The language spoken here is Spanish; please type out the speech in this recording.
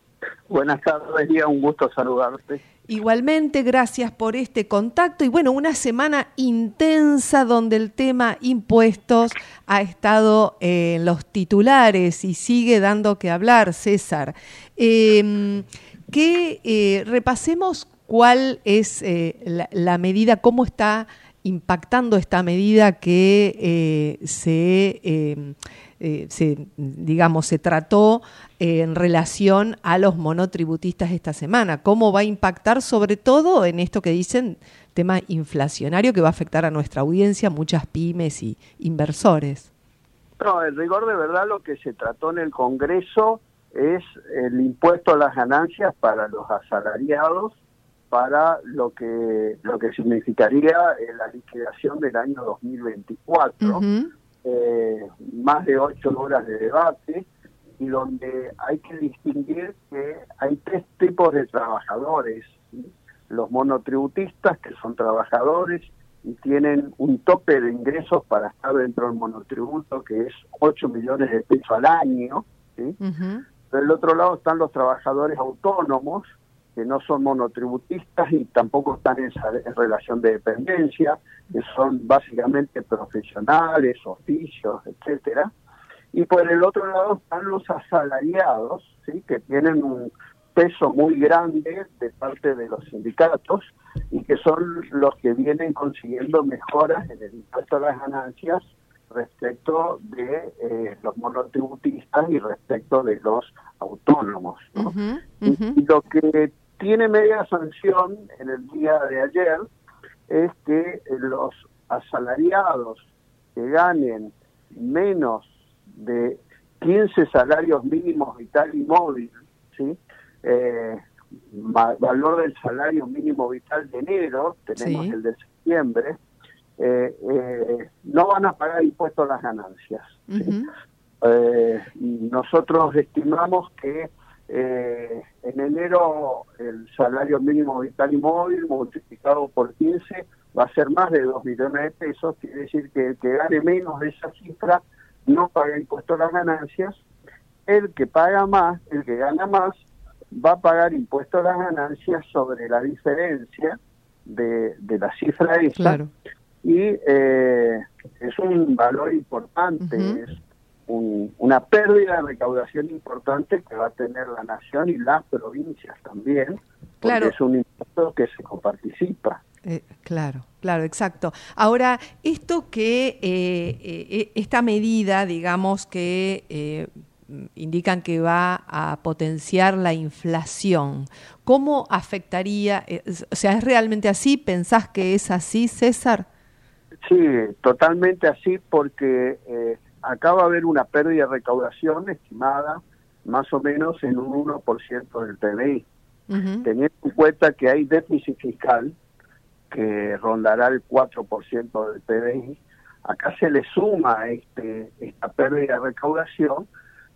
Buenas tardes, Lía, un gusto saludarte. Igualmente, gracias por este contacto y bueno, una semana intensa donde el tema impuestos ha estado en los titulares y sigue dando que hablar, César. Em, que eh, repasemos cuál es eh, la, medida, cómo está impactando esta medida que eh, se em, eh, se, digamos, se trató en relación a los monotributistas esta semana. ¿Cómo va a impactar sobre todo en esto que dicen tema inflacionario que va a afectar a nuestra audiencia, muchas pymes y inversores? No, el rigor de verdad lo que se trató en el Congreso es el impuesto a las ganancias para los asalariados para lo que lo que significaría la liquidación del año 2024 eh, más de ocho horas de debate y donde hay que distinguir que hay tres tipos de trabajadores. Los monotributistas, que son trabajadores y tienen un tope de ingresos para estar dentro del monotributo, que es 8 millones de pesos al año. ¿sí? Del otro lado están los trabajadores autónomos, que no son monotributistas y tampoco están en, relación de dependencia, que son básicamente profesionales, oficios, etcétera. Y por el otro lado están los asalariados, ¿sí? que tienen un peso muy grande de parte de los sindicatos y que son los que vienen consiguiendo mejoras en el impuesto a las ganancias respecto de eh, los monotributistas y respecto de los autónomos. y, lo que tiene media sanción en el día de ayer es que los asalariados que ganen menos de 15 salarios mínimos vital y móvil, ¿sí? Eh, valor del salario mínimo vital de enero, tenemos el de septiembre, eh, eh, no van a pagar impuestos a las ganancias. nosotros estimamos que eh, en enero el salario mínimo vital y móvil multiplicado por 15 va a ser más de 2 millones de pesos, quiere decir que el que gane menos de esa cifra no paga impuesto a las ganancias, el que paga más, el que gana más, va a pagar impuesto a las ganancias sobre la diferencia de, de la cifra esa. Y eh, es un valor importante, es una pérdida de recaudación importante que va a tener la nación y las provincias también, porque es un impuesto que se coparticipa. Eh, claro, claro, exacto. Ahora, esto que, eh, eh, esta medida, digamos que indican que va a potenciar la inflación. ¿Cómo afectaría? Eh, o sea, ¿es realmente así? ¿Pensás que es así, César? Sí, totalmente así porque eh, acaba de haber una pérdida de recaudación estimada más o menos en un 1% del PBI. Teniendo en cuenta que hay déficit fiscal que rondará el 4% del PBI, acá se le suma este, esta pérdida de recaudación